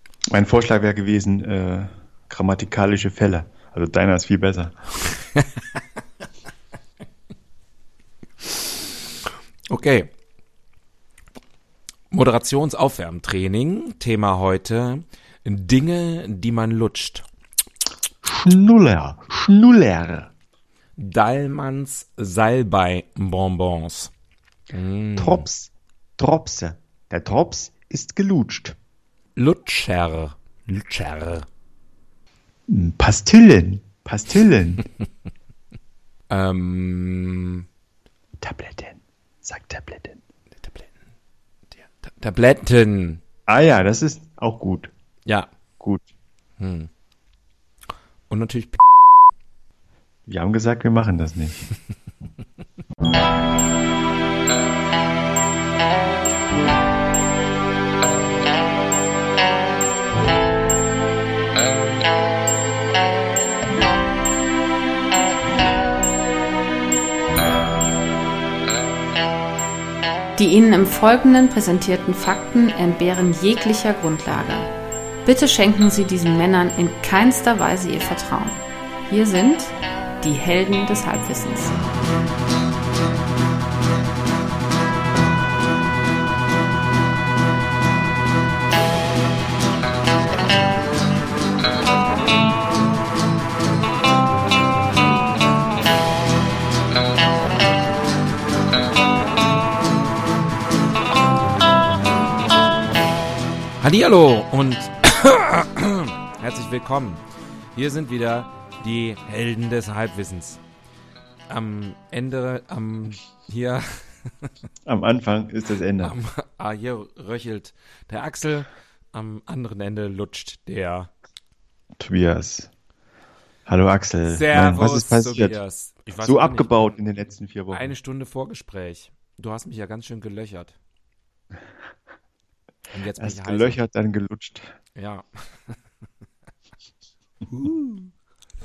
Mein Vorschlag wäre gewesen, äh, grammatikalische Fälle. Also deiner ist viel besser. Okay. Moderationsaufwärmtraining. Thema heute. Dinge, die man lutscht. Schnuller, Schnuller, Dallmanns Salbei-Bonbons. Hm. Trops, Tropse. Der Trops ist gelutscht. Lutscher. Lutscher. Pastillen, Pastillen. Ähm, Tabletten, sagt Tabletten. Tabletten. Ja, Ta Tabletten. Ah ja, das ist auch gut, Ja. gut. Und natürlich P Wir haben gesagt, wir machen das nicht. Die Ihnen im Folgenden präsentierten Fakten entbehren jeglicher Grundlage. Bitte schenken Sie diesen Männern in keinster Weise Ihr Vertrauen. Hier sind die Helden des Halbwissens. Hallihallo und herzlich willkommen. Hier sind wieder die Helden des Halbwissens. Am Ende, am hier, Am Anfang ist das Ende. am, ah, hier röchelt der Axel, am anderen Ende lutscht der Tobias. Hallo Axel. Äh, Nein, Servus. was ist passiert? Tobias. Ich weiß So auch nicht. abgebaut in den letzten vier Wochen. Eine Stunde Vorgespräch. Du hast mich ja ganz schön gelöchert. Und jetzt bin ich Erst heiser. gelöchert, dann gelutscht. Ja. Uh.